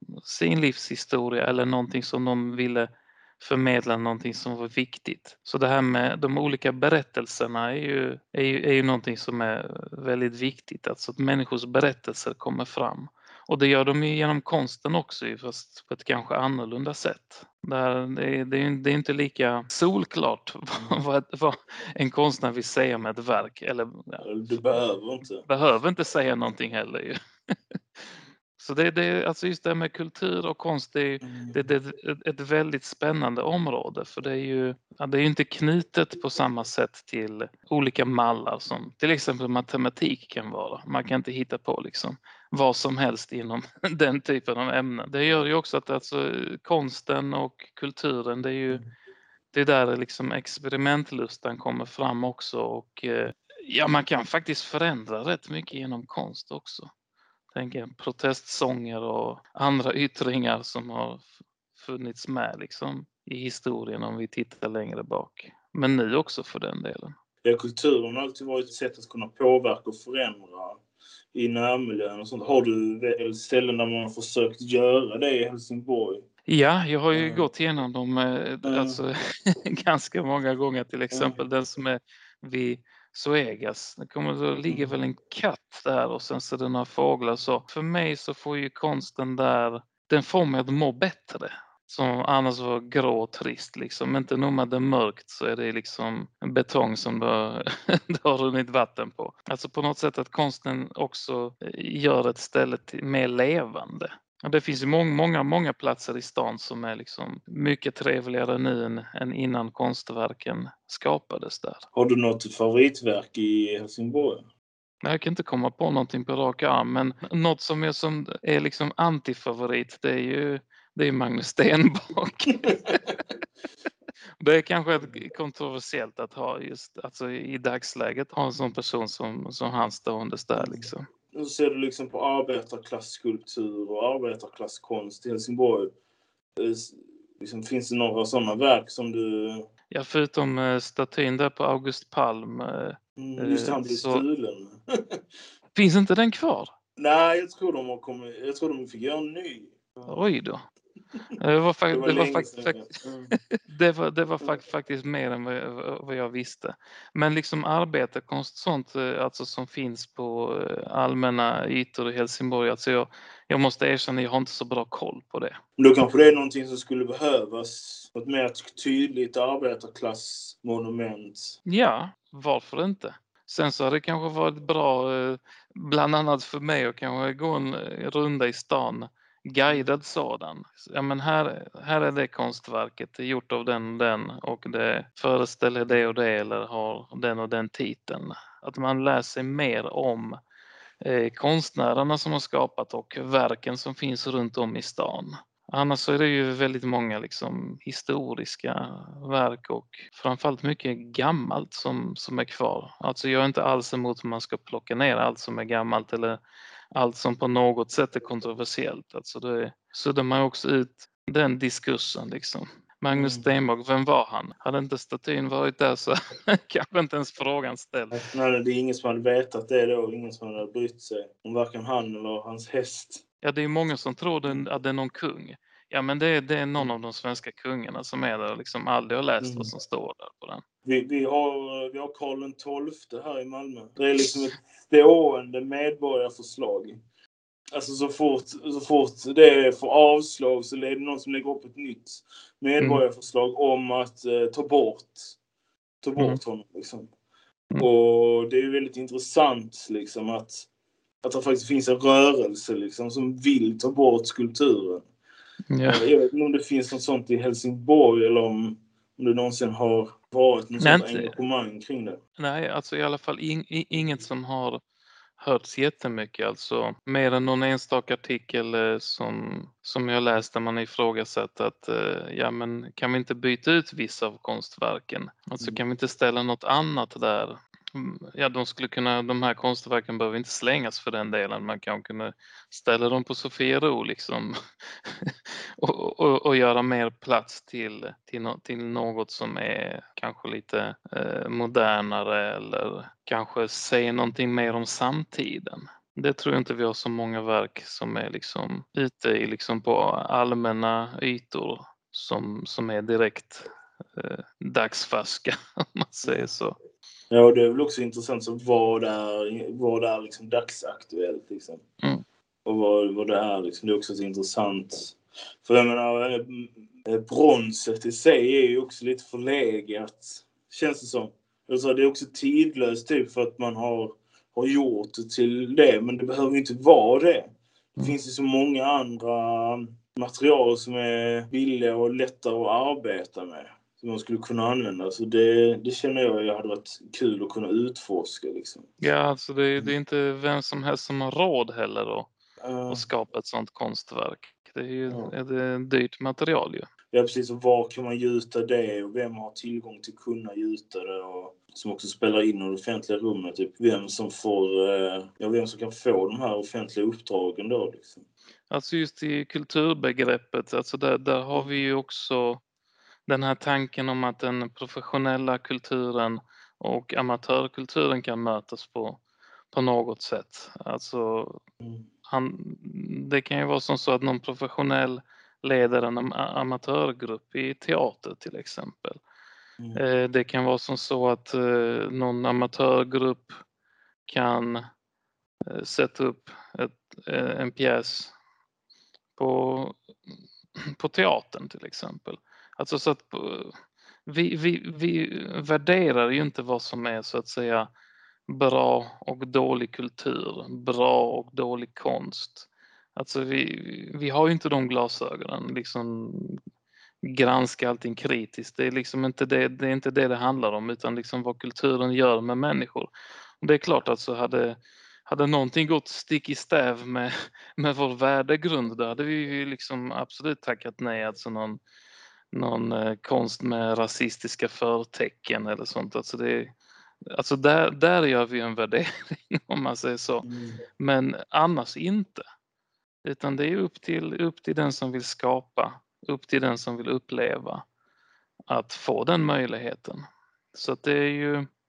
sin livshistoria eller någonting som de ville förmedla någonting som var viktigt. Så det här med de olika berättelserna är ju, är ju, är ju någonting som är väldigt viktigt, alltså att människors berättelser kommer fram. Och det gör de ju genom konsten också, fast på ett kanske annorlunda sätt. Där det, är, det, är, det är inte lika solklart vad, vad en konstnär vill säga med ett verk. Eller, du behöver inte. Behöver inte säga någonting heller ju. Så det, det, alltså just det här med kultur och konst, det, mm. det, det är ett väldigt spännande område för det är ju ja, det är inte knutet på samma sätt till olika mallar som till exempel matematik kan vara. Man kan inte hitta på liksom vad som helst inom den typen av ämnen. Det gör ju också att alltså, konsten och kulturen, det är ju mm. det är där liksom experimentlustan kommer fram också och eh, ja, man kan faktiskt förändra rätt mycket genom konst också tänker protestsånger och andra yttringar som har funnits med liksom i historien om vi tittar längre bak. Men nu också för den delen. Ja, kulturen har alltid varit ett sätt att kunna påverka och förändra i närmiljön och sånt. Har du ställen där man har försökt göra det i Helsingborg? Ja, jag har ju mm. gått igenom dem mm. alltså, ganska många gånger. Till exempel mm. den som är vid Zoegas. Det kommer då ligger väl en katt där och sen så är det några fåglar så. För mig så får ju konsten där, den får mig att må bättre. Som annars var grå och trist liksom. Inte nog med det mörkt så är det liksom betong som det har, det har runnit vatten på. Alltså på något sätt att konsten också gör ett ställe till, mer levande. Och det finns många, många, många platser i stan som är liksom mycket trevligare nu än, än innan konstverken skapades där. Har du något favoritverk i Helsingborg? Jag kan inte komma på någonting på rak arm, men något som är, som är liksom antifavorit, det är ju det är Magnus Stenbock. Det är kanske kontroversiellt att ha just alltså i dagsläget ha en sån person som, som han ståendes där liksom. Nu ser du liksom på arbetarklasskulptur och arbetarklasskonst i Helsingborg. Eh, Liksom, finns det några sådana verk som du... Ja, förutom eh, statyn där på August Palm. Eh, Mm, just det, han blev så- stulen. finns inte den kvar? Nej, jag tror de har kommit... Jag tror de fick göra en ny. Oj då. Det var, Det fakt- var det var, fakt- Mm. det var, det var fakt- faktiskt mer än vad jag, vad jag visste. Men liksom arbetarkonst sånt eh, alltså som finns på eh, allmänna ytor i Helsingborg. Alltså jag, jag måste erkänna, jag har inte så bra koll på det. Men Då kanske det är någonting som skulle behövas. Ett mer tydligt arbetarklassmonument. Ja, varför inte? Sen så har det kanske varit bra, eh, bland annat för mig att kanske gå en runda i stan, guidad sådan. Ja men här, här är det konstverket, det är gjort av den och den och det föreställer det och det eller har den och den titeln. Att man lär sig mer om eh, konstnärerna som har skapat och verken som finns runt om i stan. Annars så är det ju väldigt många liksom historiska verk och framförallt mycket gammalt som, som är kvar. Alltså jag är inte alls emot att man ska plocka ner allt som är gammalt eller allt som på något sätt är kontroversiellt. Alltså det suddar man också ut den diskursen liksom. Magnus Mm. Stenbock, vem var han? Hade inte statyn varit där så kanske inte ens frågan ställs. Nej, det är ingen som hade vetat det då. Ingen som hade brytt sig om varken han eller hans häst. Ja, det är många som tror att det är någon kung. Ja, men det, är- det är någon av de svenska kungarna som är där och liksom aldrig har läst Mm. vad som står där på den. Vi, vi, har, vi har Karl XII här i Malmö. Det är liksom ett stående medborgarförslag. Alltså så fort, så fort det får avslag så är det någon som lägger upp ett nytt medborgarförslag om att eh, ta bort, ta bort Mm. honom. Liksom. Mm. Och det är väldigt intressant liksom att, att det faktiskt finns en rörelse liksom, som vill ta bort skulpturen. Ja. Jag vet inte om det finns något sånt i Helsingborg eller om, om det någonsin har varit något sånt engagemang kring det. Nej, alltså i alla fall in, i, inget som har hörts jättemycket. Alltså mer än någon enstaka artikel eh, som, som jag läste där man ifrågasatt att eh, ja, men kan vi inte byta ut vissa av konstverken? Alltså Mm. kan vi inte ställa något annat där? Mm, ja, de skulle kunna, de här konstverken behöver inte slängas för den delen. Man kan kunna ställa dem på Sofiero liksom och, och, och göra mer plats till, till, till något som är kanske lite eh, modernare eller kanske säger någonting mer om samtiden. Det tror jag inte vi har så många verk som är liksom ute i liksom på allmänna ytor som, som är direkt eh, dagsfärska om man säger så. Ja, det är väl också intressant så vad är, vad är liksom dagsaktuellt liksom. Mm. Och vad, vad det är liksom. Det är också så intressant. För jag menar, eh, eh, bronset i sig är ju också lite förlegat. Känns det som. Alltså, det är också tidlöst typ för att man har, har gjort det till det. Men det behöver ju inte vara det. Det Mm. finns ju så många andra material som är billiga och lättare att arbeta med. Som man skulle kunna använda. Så det, det känner jag jag hade varit kul att kunna utforska. Liksom. Ja, alltså det, är- det är inte vem som helst som har råd heller att, Eh, att skapa ett sådant konstverk. Det är ju Ja. är det dyrt material ju. Ja, precis. Och var kan man gjuta det och vem har tillgång till att kunna gjuta det? Och som också spelar in i det offentliga rummet. Typ vem som får, eh, ja, vem som kan få de här offentliga uppdragen då. Liksom. Alltså just i kulturbegreppet, alltså där, där har vi ju också den här tanken om att den professionella kulturen och amatörkulturen kan mötas på, på något sätt. Alltså Mm. han, det kan ju vara som så att någon professionell leder en am- amatörgrupp i teater till exempel. Mm. Eh, Det kan vara som så att eh, någon amatörgrupp kan eh, sätta upp ett, en pjäs på, på teatern till exempel. Alltså så att eh, vi, vi, vi värderar ju inte vad som är så att säga bra och dålig kultur, bra och dålig konst. Alltså vi, vi har ju inte de glasögonen, liksom granska allting kritiskt. Det är liksom inte det det, är inte det det handlar om utan liksom vad kulturen gör med människor. Och det är klart att så hade, hade någonting gått stick i stäv med, med vår värdegrund då hade vi ju liksom absolut tackat nej. Alltså någon, någon eh, konst med rasistiska förtecken eller sånt. Alltså, det, alltså där, där gör vi en värdering om man säger så. Mm. Men annars inte. Utan det är upp till, upp till den som vill skapa, upp till den som vill uppleva att få den möjligheten. Så det är ju